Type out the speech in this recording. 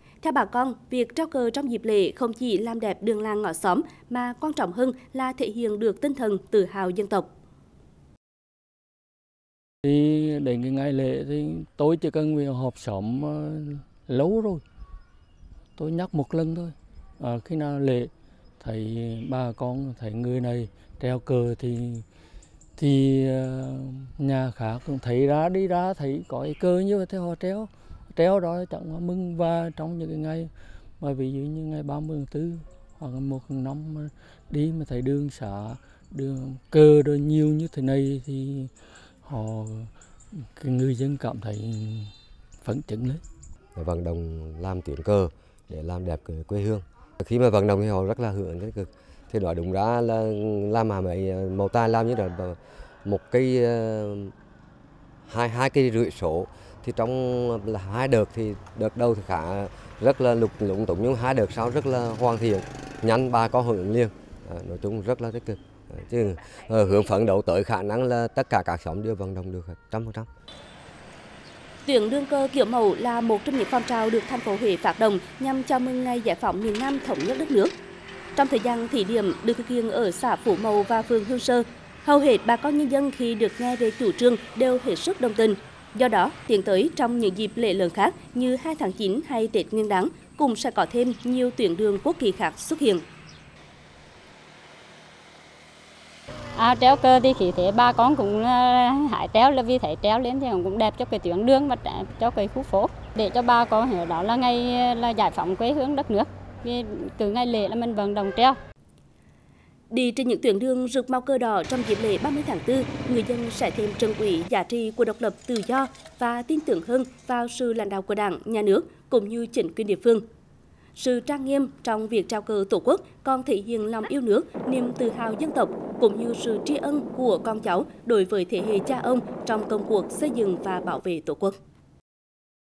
Theo bà con, việc trao cờ trong dịp lễ không chỉ làm đẹp đường làng ngõ xóm mà quan trọng hơn là thể hiện được tinh thần tự hào dân tộc. Thì đến cái ngày lễ thì tôi chỉ cần về họp xóm ờ, lâu rồi. Tôi nhắc một lần thôi. À, khi nào lễ thấy bà con, thấy người này treo cờ thì thì ờ, nhà khác cũng thấy ra, đi ra thấy có cái cờ như vậy thì họ treo treo đó chẳng mừng và trong những cái ngày, mà ví dụ như ngày 30 tháng 4 hoặc một tháng năm mà đi mà thấy đường xã đường cơ rồi nhiều như thế này thì họ, cái người dân cảm thấy phấn chấn lên. Vận động làm tuyển cơ để làm đẹp cái quê hương khi mà vận động thì họ rất là hưởng cái cực. Thì nói đúng ra là làm mà mấy màu ta làm như là một cây ờ, hai hai cây rưỡi số. Thì trong là hai đợt thì đợt đầu thì khá rất là lục lũng tụng nhưng hai đợt sau rất là hoàn thiện nhanh ba có hưởng liền. À, nói chung rất là tích cực. Chứ ờ, hướng phấn đấu tới khả năng là tất cả các xóm đều vận động được trăm phần trăm. Tuyến đường cơ kiểu mẫu là một trong những phong trào được thành phố Huế phát động nhằm chào mừng ngày giải phóng miền Nam thống nhất đất nước. Trong thời gian thí điểm được thực hiện ở xã Phủ Mậu và phường Hương Sơ, hầu hết bà con nhân dân khi được nghe về chủ trương đều hết sức đồng tình. Do đó, tiến tới trong những dịp lễ lớn khác như 2 tháng 9 hay Tết Nguyên đán cũng sẽ có thêm nhiều tuyến đường quốc kỳ khác xuất hiện. À, treo cờ thì khí thế ba con cũng à, hại treo là vì thấy treo lên thì cũng đẹp cho cái tuyến đường và cho cái khu phố. Để cho ba con hiểu đó là ngày à, là giải phóng quê hương đất nước. Vì cứ ngày lễ là mình vận động treo. Đi trên những tuyến đường rực màu cờ đỏ trong dịp lễ 30 tháng 4, người dân sẽ thêm trân quý giá trị của độc lập tự do và tin tưởng hơn vào sự lãnh đạo của Đảng, Nhà nước cũng như chính quyền địa phương. Sự trang nghiêm trong việc trao cờ Tổ quốc còn thể hiện lòng yêu nước, niềm tự hào dân tộc cũng như sự tri ân của con cháu đối với thế hệ cha ông trong công cuộc xây dựng và bảo vệ Tổ quốc.